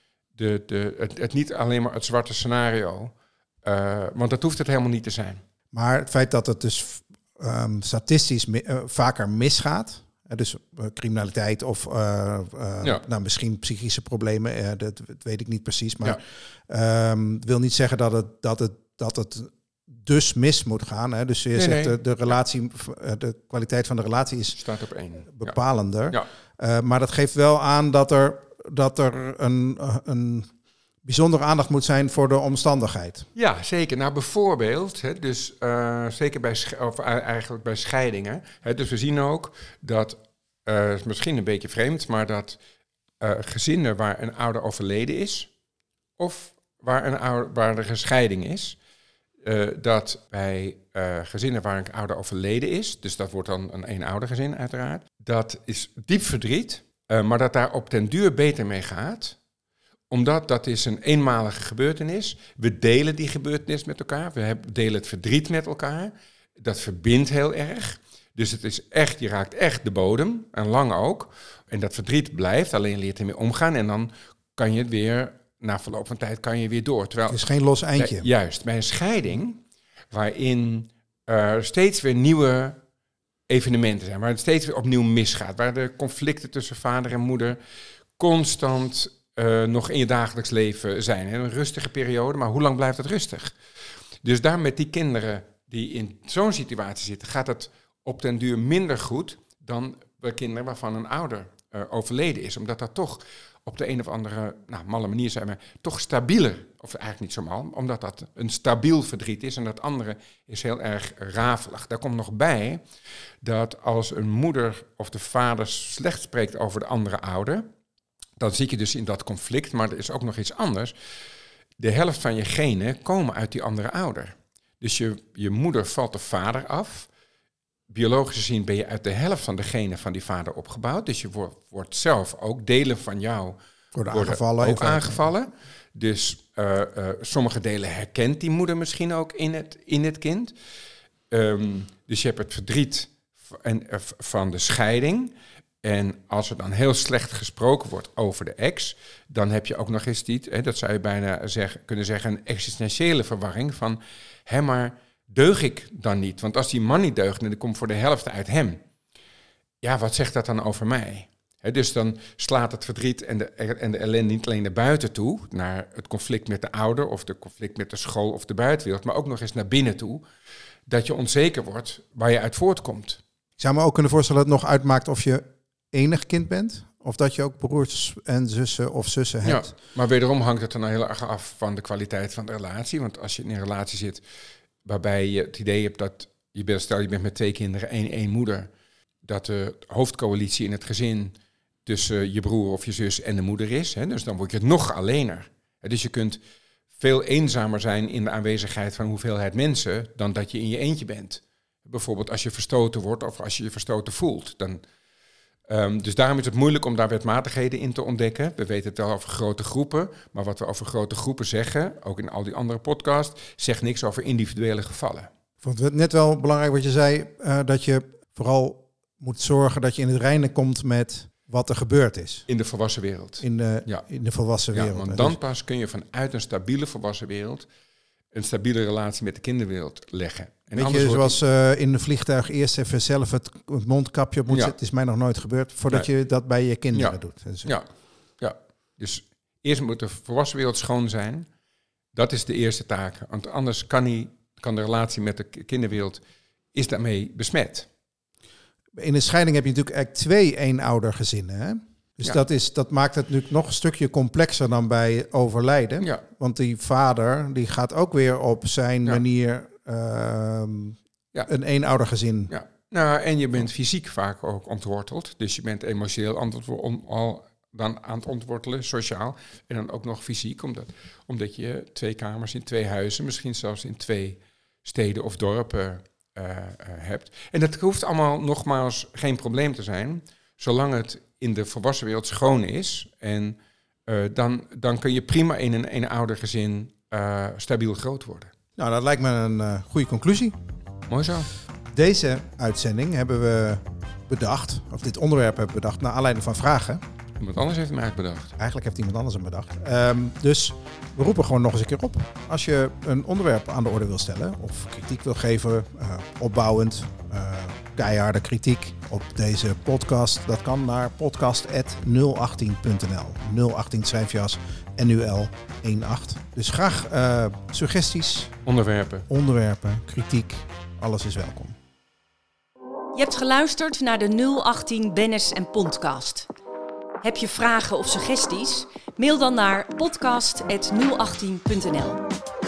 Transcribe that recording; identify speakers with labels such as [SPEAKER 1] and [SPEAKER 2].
[SPEAKER 1] de, de, het, het niet alleen maar het zwarte scenario, uh, want dat hoeft het helemaal niet te zijn.
[SPEAKER 2] Maar het feit dat het dus um, statistisch uh, vaker misgaat, dus uh, criminaliteit of ja. nou, misschien psychische problemen, dat, dat, weet ik niet precies. Maar ja. um, wil niet zeggen dat het, dat het, dat het dus mis moet gaan. Hè? Dus je zegt De, de, relatie, eh, de kwaliteit van de relatie is
[SPEAKER 1] Staat op één.
[SPEAKER 2] bepalender. Ja. Maar dat geeft wel aan dat er, dat er een, een bijzondere aandacht moet zijn voor de omstandigheid.
[SPEAKER 1] Ja, zeker. Nou, bijvoorbeeld, hè, dus uh, zeker bij, of eigenlijk bij scheidingen. Hè, dus we zien ook dat, uh, misschien een beetje vreemd, maar dat gezinnen waar een ouder overleden is, of waar, een waar er een scheiding is, dat bij gezinnen waar een ouder overleden is, dus dat wordt dan een eenoudergezin uiteraard, dat is diep verdriet, maar dat daar op den duur beter mee gaat, omdat dat is een eenmalige gebeurtenis. We delen die gebeurtenis met elkaar, we delen het verdriet met elkaar, dat verbindt heel erg. Dus het is echt, je raakt echt de bodem, en lang ook. En dat verdriet blijft, alleen leert ermee omgaan en dan kan je het weer na verloop van tijd kan je weer door.
[SPEAKER 2] Terwijl, het is geen los eindje.
[SPEAKER 1] juist, bij een scheiding, waarin er steeds weer nieuwe evenementen zijn, waar het steeds weer opnieuw misgaat, waar de conflicten tussen vader en moeder constant uh, nog in je dagelijks leven zijn. Een rustige periode, maar hoe lang blijft het rustig? Dus daar met die kinderen die in zo'n situatie zitten, gaat het op den duur minder goed dan bij kinderen waarvan een ouder uh, overleden is. Omdat dat toch op de een of andere nou, malle manier zijn we toch stabieler. Of eigenlijk niet zo mal, omdat dat een stabiel verdriet is. En dat andere is heel erg rafelig. Daar komt nog bij dat als een moeder of de vader slecht spreekt over de andere ouder, dan zit je dus in dat conflict. Maar er is ook nog iets anders. De helft van je genen komen uit die andere ouder. Dus je, je moeder valt de vader af biologisch gezien ben je uit de helft van de genen van die vader opgebouwd. Dus je wordt, wordt zelf ook, delen van jou
[SPEAKER 2] worden, aangevallen.
[SPEAKER 1] Ook aangevallen. Dus uh, uh, sommige delen herkent die moeder misschien ook in het, in het kind. Um, dus je hebt het verdriet en, uh, van de scheiding. En als er dan heel slecht gesproken wordt over de ex, dan heb je ook nog eens die, hè, dat zou je bijna zeg, kunnen zeggen, een existentiële verwarring van, hè, maar deug ik dan niet? Want als die man niet deugt dan komt voor de helft uit hem, ja, wat zegt dat dan over mij? dus dan slaat het verdriet en de, en de ellende niet alleen naar buiten toe, naar het conflict met de ouder of de conflict met de school of de buitenwereld, maar ook nog eens naar binnen toe, dat je onzeker wordt waar je uit voortkomt.
[SPEAKER 2] Ik zou me ook kunnen voorstellen dat het nog uitmaakt of je enig kind bent, of dat je ook broers en zussen of zussen hebt.
[SPEAKER 1] Ja, maar wederom hangt het er dan heel erg af van de kwaliteit van de relatie. Want als je in een relatie zit waarbij je het idee hebt dat je bent, stel je bent met twee kinderen, één, één moeder, dat de hoofdcoalitie in het gezin tussen je broer of je zus en de moeder is. Hè, dus dan word je nog alleener. Dus je kunt veel eenzamer zijn in de aanwezigheid van hoeveelheid mensen dan dat je in je eentje bent. Bijvoorbeeld als je verstoten wordt of als je je verstoten voelt. Dan, um, dus daarom is het moeilijk om daar wetmatigheden in te ontdekken. We weten het wel over grote groepen, maar wat we over grote groepen zeggen, ook in al die andere podcasts, zegt niks over individuele gevallen.
[SPEAKER 2] Ik vond het net wel belangrijk wat je zei, uh, dat je vooral moet zorgen dat je in het reinen komt met wat er gebeurd is.
[SPEAKER 1] In de volwassen wereld.
[SPEAKER 2] In de, ja. in de volwassen wereld.
[SPEAKER 1] Ja, want dan pas kun je vanuit een stabiele volwassen wereld een stabiele relatie met de kinderwereld leggen.
[SPEAKER 2] En Weet je, zoals uh, in een vliegtuig eerst even zelf het, mondkapje op moet ja. zetten, is mij nog nooit gebeurd, voordat je dat bij je kinderen
[SPEAKER 1] ja.
[SPEAKER 2] doet.
[SPEAKER 1] Dus, ja. ja, dus eerst moet de volwassen wereld schoon zijn. Dat is de eerste taak, want anders kan, niet, kan de relatie met de kinderwereld is daarmee besmet
[SPEAKER 2] in een scheiding heb je natuurlijk eigenlijk twee eenoudergezinnen. Hè? Dus dat, is, dat maakt het natuurlijk nog een stukje complexer dan bij overlijden.
[SPEAKER 1] Ja.
[SPEAKER 2] Want die vader die gaat ook weer op zijn manier uh, ja. een eenoudergezin.
[SPEAKER 1] Ja. Nou, en je bent fysiek vaak ook ontworteld. Dus je bent emotioneel al dan aan het ontwortelen, sociaal. En dan ook nog fysiek, omdat, omdat je twee kamers in twee huizen, misschien zelfs in twee steden of dorpen uh, hebt. En dat hoeft allemaal nogmaals geen probleem te zijn, zolang het in de volwassen wereld schoon is. En uh, dan, dan kun je prima in een, een ouder gezin stabiel groot worden.
[SPEAKER 2] Nou, dat lijkt me een goede conclusie.
[SPEAKER 1] Mooi zo.
[SPEAKER 2] Deze uitzending hebben we bedacht, of dit onderwerp hebben we bedacht, naar aanleiding van vragen.
[SPEAKER 1] Iemand anders heeft hem eigenlijk bedacht.
[SPEAKER 2] Eigenlijk heeft iemand anders hem bedacht. Um, dus we roepen gewoon nog eens een keer op. Als je een onderwerp aan de orde wil stellen of kritiek wil geven, uh, opbouwend, uh, keiharde kritiek op deze podcast, dat kan naar podcast.018.nl. 018 schrijf je als NUL 18. Dus graag uh, suggesties,
[SPEAKER 1] onderwerpen,
[SPEAKER 2] onderwerpen, kritiek, alles is welkom.
[SPEAKER 3] Je hebt geluisterd naar de 018 Bennis en Podcast. Heb je vragen of suggesties? Mail dan naar podcast.018.nl.